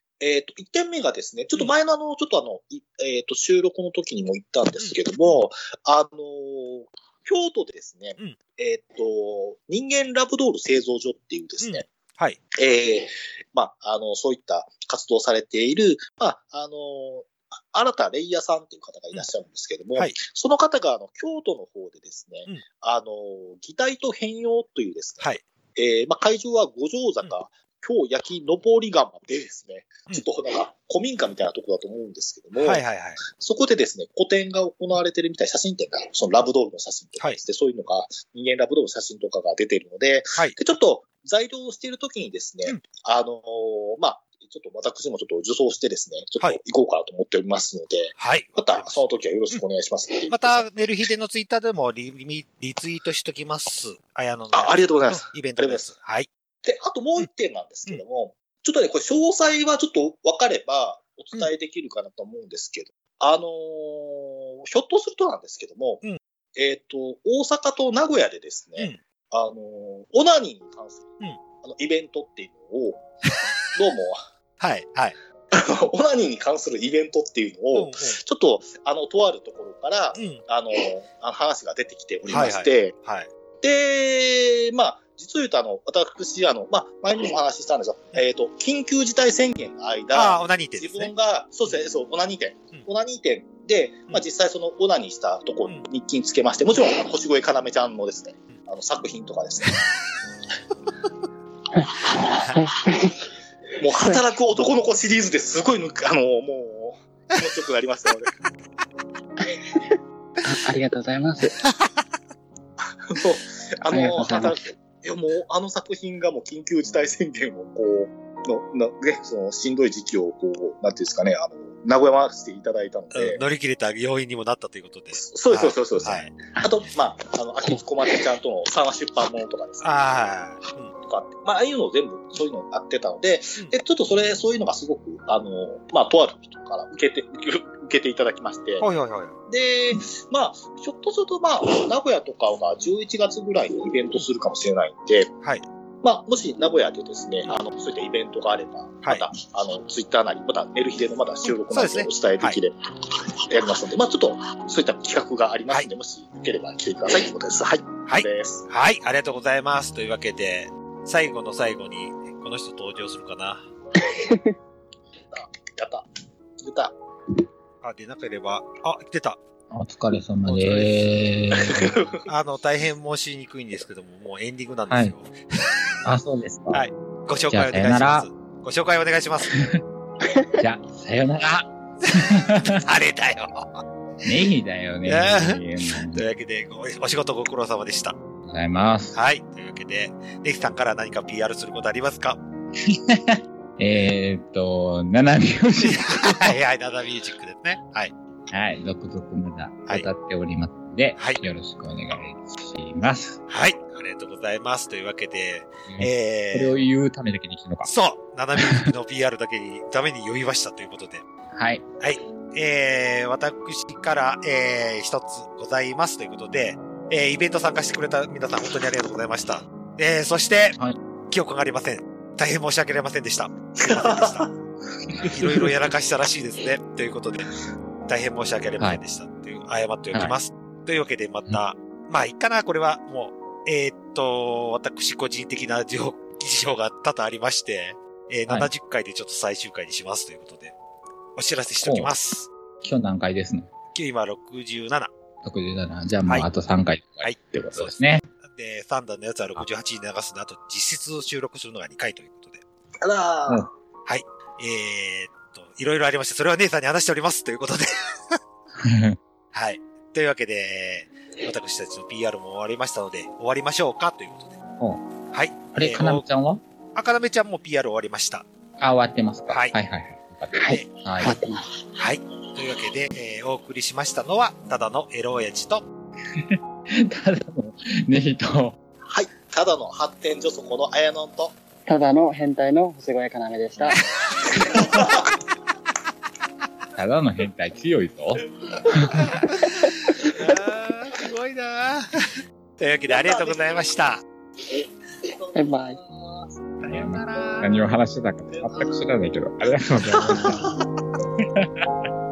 えーっと、1点目がですね、ちょっと前のあの、ちょっとあの、いえーっと、収録の時にも言ったんですけども、あのー京都でですね、うん。えーっと、人間ラブドール製造所っていうですね、はい。えーまあ、あの、そういった活動をされている、まあ、あの、新田レイヤさんっていう方がいらっしゃるんですけども、はい。その方が、あの、京都の方でですね、うん。あの、擬態と変容というですね、はい。えーまあ、会場は五条坂、京焼き登り窯でですね、うんちょっとなんか、古民家みたいなところだと思うんですけども、はいはいはい。そこでですね、個展が行われてるみたい、写真展が、そのラブドールの写真とかですね、そういうのが、人間ラブドールの写真とかが出てるので、はい。で、ちょっと材料をしているときにですね、うんあのーまあ、ちょっと私もちょっと受送してですね、ちょっとはい行こうかなと思っておりますので、はい。またその時はよろしくお願いします。また、メルヒデのツイッターでもリリリツイートしときます。あの。あ、ありがとうございます。イベントです。はい。で、あともう一点なんですけども、ちょっとね、これ詳細はちょっと分かればお伝えできるかなと思うんですけど、あのーひょっとするとなんですけども、うんえっ、と、大阪と名古屋でですね、うんあのーオナニーに関する、うんあのイベントっていうのを、どうも、はい。はい。オナニーに関するイベントっていうのを、ちょっと、あの、とあるところから、うん。うん。あの、話が出てきておりまして、はい。で、まあ、実を言うと、あの、私、あの、まあ、前にもお話ししたんですよ。えっ、と、緊急事態宣言の間、ああ、オナニー店ね自分。が、そうですね、そう、オナニー店。うんオナニー店で、まあ、うん実際そのオナニーしたところに日記につけまして、もちろん、あの星越かなめちゃんのですね、あの、作品とかですね、もう働く男の子シリーズですごいあの、もう、気持ちよくなりましたので。あありがとうございます。そうあありがとうの、ございます働く、いやもう、あの作品がもう緊急事態宣言をこう、の、な、ね、その、しんどい時期をこう、なんていうんですかね、あの、名古屋回していただいたので、乗り切れた要因にもなったということで。そうそうです、そうです。はい。あと、まあ、あの、秋木小松ちゃんとの三話出版物とかですね。ああ、うんとかまあ、ああいうのを全部、そういうのをやってたので、で、ちょっとそれ、そういうのがすごく、あの、まあ、とある人から受けて、受けていただきまして、はいはいはい。で、まあ、ひょっとすると、まあ、名古屋とかが11月ぐらいにイベントするかもしれないんで、はい。まあ、もし名古屋でですね、あの、そういったイベントがあれば、はいまた、あの、ツイッターなり、またメルヒデのまだ収録なりお伝えできれば、やりますので、まあ、ちょっと、そういった企画がありますので、もしよければ来てくださいということです。はい。はいです。はい、ありがとうございます。というわけで、最後の最後に、この人登場するかな？やった。出た。あ、でなければ、あ、来てた。お疲れ様でーす。あの、大変申しにくいんですけども、もうエンディングなんですよ。あ、そうですか。はいご紹介お願いしまあさよならす。ご紹介お願いします。じゃあ、さよなら。あれだよ。ネギだよね。とりいうわけで、ごお仕事ご苦労様でした。ございます。はい。というわけで、ネキさんから何か PR することありますか？えーっと、ナナミュージッはいはい、ナダミュージックですね。はい。ク。はい、続々まだ歌っておりますので、よろしくお願いします。はい。ありがとうございます。というわけで、こえれを言うためだけに来たのか。そう、ナダミュージックの PR だけに、ために酔いましたということで。はい。はい。えー、私から、えー、一つございますということで、えー、イベント参加してくれた皆さん本当にありがとうございました。えー、そして、記憶がありません。大変申し訳ありませんでした。すいませんでした。いろいろやらかしたらしいですね。ということで、大変申し訳ありませんでした。という、謝っておきます。というわけで、また、まあ、いいかな、これは、もう、えーっと、私個人的な事情が多々ありまして、えー、はい70回でちょっと最終回にしますということで、お知らせしておきます。今日何回ですの？今67。?67。じゃあもうあと3回はい。ってことですね。で、3弾のやつは68に流すの、あと実質収録するのが2回ということで。あらー。はい。えー、っと、いろいろありまして、それは姉さんに話しておりますということで。はい。というわけで、私たちの PR も終わりましたので、終わりましょうかということで。はい。あれ、えーかなめちゃんは？あかなめちゃんも PR 終わりました。あ、終わってますかはいはいはいはい。はい。待ってます。はい。というわけで、えーお送りしましたのは、ただのエロ親父と、ただのネヒと、はい。ただの発展所そこの綾野と、ただの変態の星越かなめでした。ただの変態強いぞ。すごいなというわけで、ありがとうございました。バイバイ。何を話してたか全く知らないけど、ありがとうございました。